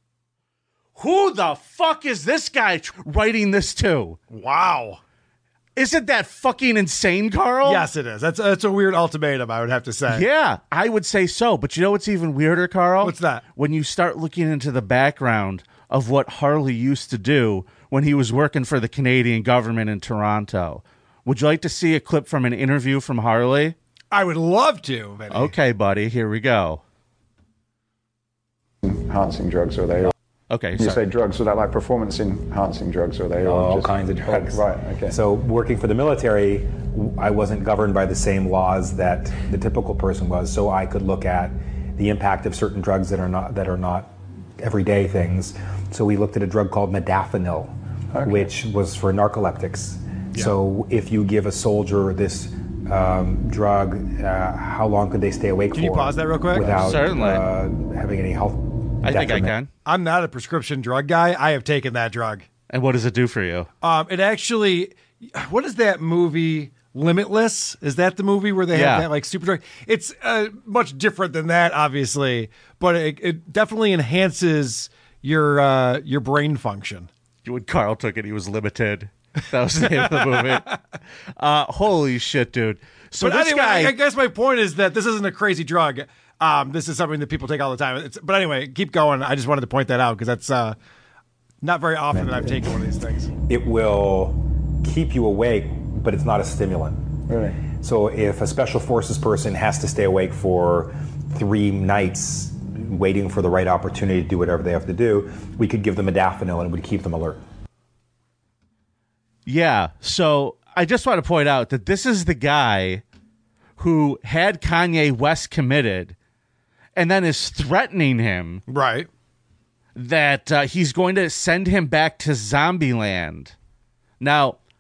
Who the fuck is this guy tr- writing this to? Wow. Isn't that fucking insane, Carl? Yes, it is. That's that's a weird ultimatum, I would have to say. Yeah, I would say so. But you know what's even weirder, Carl? What's that? When you start looking into the background of what Harley used to do when he was working for the Canadian government in Toronto. Would you like to see a clip from an interview from Harley? I would love to. But Okay, buddy, here we go. enhancing drugs are they? Okay, You sorry. say drugs, so that like performance enhancing drugs are they? or all just- kinds of drugs. Right. Okay. So working for the military, w- I wasn't governed by the same laws that the typical person was. So I could look at the impact of certain drugs that are not that are not everyday things. So we looked at a drug called modafinil, which was for narcoleptics. So if you give a soldier this um, drug, uh, how long could they stay awake Can for? you pause that real quick? Without Certainly. Uh, having any health. detriment? I'm not a prescription drug guy. I have taken that drug. And what does it do for you? Um, it actually, what is that movie? Limitless is that the movie where they Yeah. have that like super drug? It's uh, much different than that, obviously, but it, it definitely enhances your uh, your brain function. When Carl took it, he was limited. That was the name of the movie. Uh, holy shit, dude! So but this anyway, guy, I guess my point is that this isn't a crazy drug. Um, this is something that people take all the time. It's, but anyway, keep going. I just wanted to point that out because that's uh, not very often that I've taken one of these things. it will keep you awake, but it's not a stimulant. Really? So if a special forces person has to stay awake for three nights waiting for the right opportunity to do whatever they have to do, we could give them a daffodil and it would keep them alert. yeah. So I just want to point out that this is the guy who had Kanye West committed, and then is threatening him, right? That uh, he's going to send him back to Zombieland. Now,